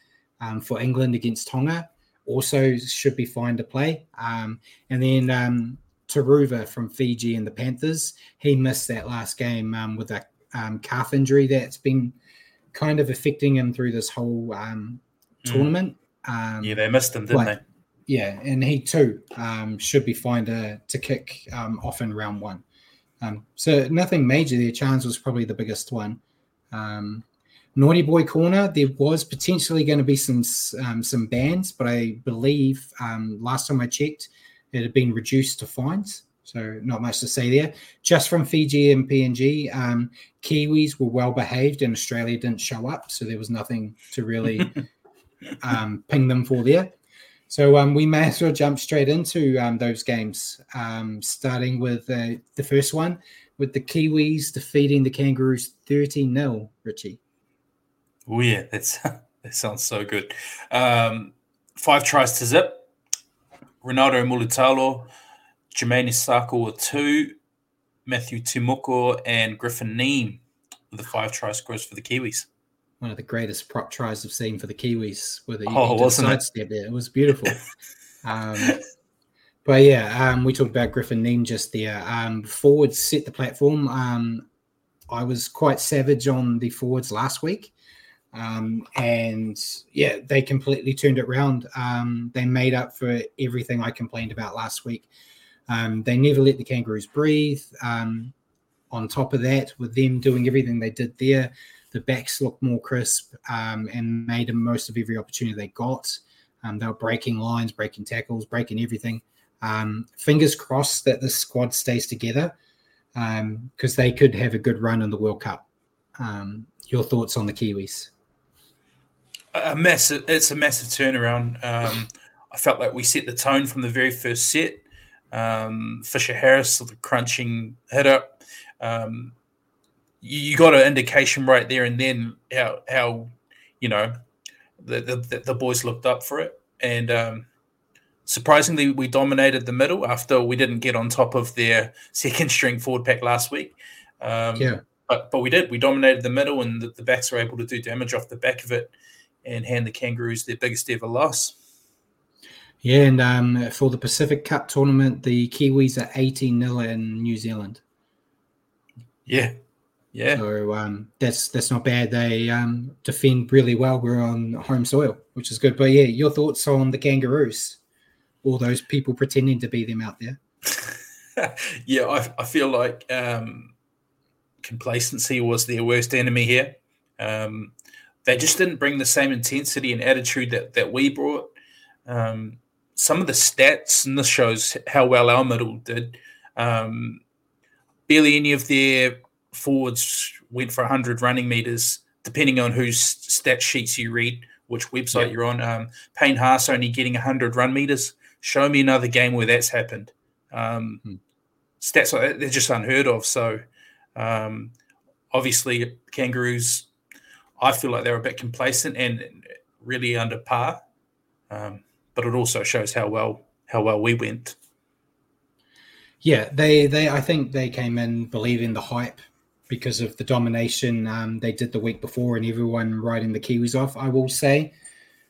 um, for England against Tonga. Also, should be fine to play. Um, and then um, Turuva from Fiji and the Panthers, he missed that last game with a calf injury that's been kind of affecting him through this whole mm. tournament. yeah, they missed him, didn't they? Yeah, and he too um, should be fine to to kick um, off in round one. Um, so nothing major there. Chance was probably the biggest one. Um, Naughty Boy Corner, there was potentially going to be some um, some bans, but I believe um, last time I checked, it had been reduced to fines. So not much to say there. Just from Fiji and PNG, um, Kiwis were well behaved, and Australia didn't show up, so there was nothing to really um, ping them for there. So um, we may as well jump straight into um, those games, um, starting with uh, the first one with the Kiwis defeating the Kangaroos 30 0, Richie. Oh, yeah, that's, that sounds so good. Um, five tries to zip. Ronaldo Mulitalo, Jermaine Isaako with two, Matthew Timoko, and Griffin Neame with the five try scores for the Kiwis. One of the greatest prop tries I've seen for the Kiwis with the oh, wasn't sidestep there. It was beautiful. um, but yeah, um, we talked about Griffin Neame just there. Um, forwards set the platform. Um, I was quite savage on the forwards last week. Um, and yeah, they completely turned it around. Um, they made up for everything I complained about last week. Um, they never let the Kangaroos breathe. Um, on top of that, with them doing everything they did there, the backs looked more crisp um, and made the most of every opportunity they got. Um, they were breaking lines, breaking tackles, breaking everything. fingers crossed that the squad stays together because they could have a good run in the World Cup. your thoughts on the Kiwis? A massive it's a massive turnaround. Um, i felt like we set the tone from the very first set. Um, fisher harris the crunching hitter um, you, you, got an indication right there and then how how you know the the, the boys looked up for it. And um, surprisingly we dominated the middle after we didn't get on top of their second string forward pack last week. Um, yeah. but but we did. We dominated the middle and the, the backs were able to do damage off the back of it and hand the Kangaroos their biggest ever loss. Yeah, and um, for the Pacific Cup tournament, the Kiwis are 18 0 in New Zealand. Yeah, yeah. So um, that's that's not bad. They um, defend really well. We're on home soil, which is good. But yeah, your thoughts on the Kangaroos? All those people pretending to be them out there. yeah, I, I feel like um, complacency was their worst enemy here. Um, they just didn't bring the same intensity and attitude that, that we brought. Um, some of the stats, and this shows how well our middle did. Um, barely any of their forwards went for 100 running meters, depending on whose stat sheets you read, which website yeah. you're on. Um, Payne Haas only getting 100 run meters. Show me another game where that's happened. Um, hmm. Stats like that, they're just unheard of. So, um, obviously, Kangaroos I feel like they're a bit complacent and really under par. Um, but it also shows how well how well we went. Yeah, they they I think they came in believing the hype because of the domination um, they did the week before and everyone writing the Kiwis off. I will say,